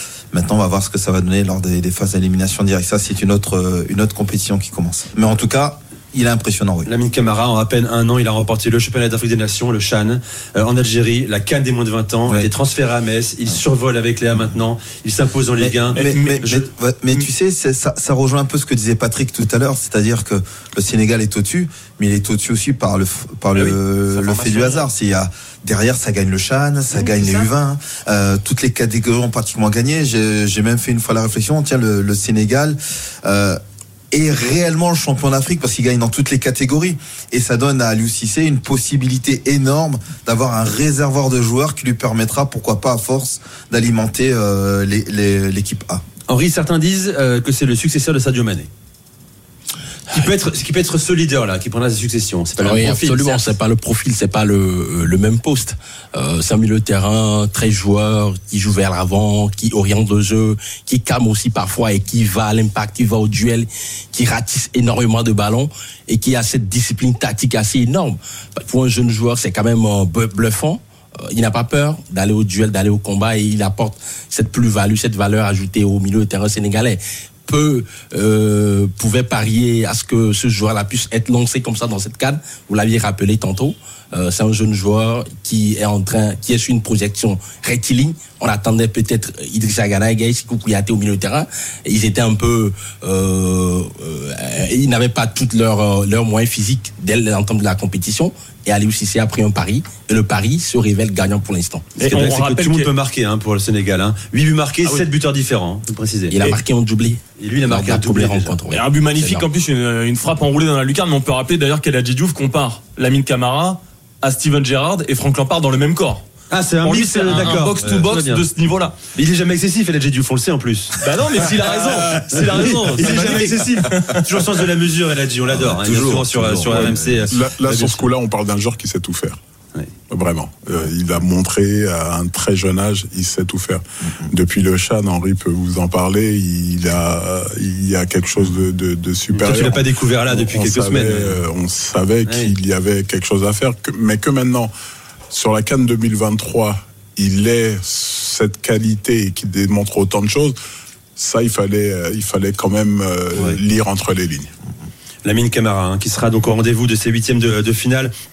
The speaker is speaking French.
Maintenant, on va voir ce que ça va donner lors des, phases d'élimination directe. Ça, c'est une autre, euh, une autre compétition qui commence. Mais en tout cas, il est impressionnant, oui. Lamine Camara, en à peine un an, il a remporté le championnat d'Afrique des Nations, le Chan, euh, en Algérie, la Cannes des moins de 20 ans, Ouais. il est transféré à Metz, il survole avec Léa maintenant, il s'impose en Ligue 1. Mais, mais, je- mais- mais tu sais, c'est- ça, ça rejoint un peu ce que disait Patrick tout à l'heure, c'est-à-dire que le Sénégal est au-dessus, mais il est au-dessus aussi par le, par Ah le, oui, le fait du hasard. S'il y a derrière, ça gagne le Chan, ça Oui, gagne les ça. U20, euh, toutes les catégories ont pratiquement gagné. J'ai j'ai même fait une fois la réflexion. Tiens, le, le Sénégal. Euh, est réellement le champion d'Afrique parce qu'il gagne dans toutes les catégories et ça donne à Aliou Cissé une possibilité énorme d'avoir un réservoir de joueurs qui lui permettra pourquoi pas à force d'alimenter euh, l'équipe A. Henri, certains disent euh, que c'est le successeur de Sadio Mané. Qui peut être, qui peut être ce leader là, qui prendra sa succession. C'est pas le Oui, même profil, absolument. C'est pas le profil, c'est pas le, le même poste. Euh, c'est un milieu de terrain très joueur, qui joue vers l'avant, qui oriente le jeu, qui calme aussi parfois et qui va à l'impact, qui va au duel, qui ratisse énormément de ballons et qui a cette discipline tactique assez énorme. Pour un jeune joueur, c'est quand même euh, bluff- bluffant. Euh, Il n'a pas peur d'aller au duel, d'aller au combat et il apporte cette plus-value, cette valeur ajoutée au milieu de terrain sénégalais peu euh, pouvait parier à ce que ce joueur-là puisse être lancé comme ça dans cette cadre. Vous l'aviez rappelé tantôt. Euh, c'est un jeune joueur qui est en train, qui est sur une projection rectiligne. On attendait peut-être Idrissa Gana et Gaïs au milieu de terrain. Ils étaient un peu, euh, euh, ils n'avaient pas toutes leurs leurs moyens physiques dès l'entame de la compétition. Et Aliou Cissé a pris un pari. Et le pari se révèle gagnant pour l'instant. Et on vrai, c'est que rappelle tout le monde peut marquer hein, pour le Sénégal. Hein. 8 buts marqués, Ah oui. 7 buteurs différents, faut préciser. Il a Et- marqué un doublé. Et lui, il a marqué un doublé rencontre. Et un but magnifique en plus, une, une frappe enroulée dans la lucarne. Mais on peut rappeler d'ailleurs qu'Eladji Diouf compare Lamine Camara à Steven Gerrard et Frank Lampard dans le même corps. Ah, c'est un Pour lui, mix, c'est un, d'accord. box to Euh, box de ce niveau-là. Il est jamais excessif, et la Diouf, on le sait en plus. Bah non, mais s'il a raison, s'il a raison, Il c'est est jamais excessif. Toujours le sens de la mesure, elle a dit, on l'adore. hein. Toujours, souvent sur, toujours. sur Ouais, RMC. euh, Là, sur ce coup-là, on parle d'un joueur qui sait tout faire. Ouais. Vraiment. Euh, il a montré à un très jeune âge, il sait tout faire. Mm-hmm. Depuis le Chan, Henri peut vous en parler, il a, il y a quelque chose de, de, de Toi, supérieur. tu l'as pas découvert là depuis on quelques savait, semaines. euh, on savait qu'il y avait quelque chose à faire, que- mais que maintenant, sur la Cannes 2023, il ait cette qualité et qu'il démontre autant de choses. Ça, il fallait, euh, il fallait quand même euh, Ouais. lire entre les lignes. Lamine Camara, hein, qui sera donc au rendez-vous de ces huitièmes de, de finale.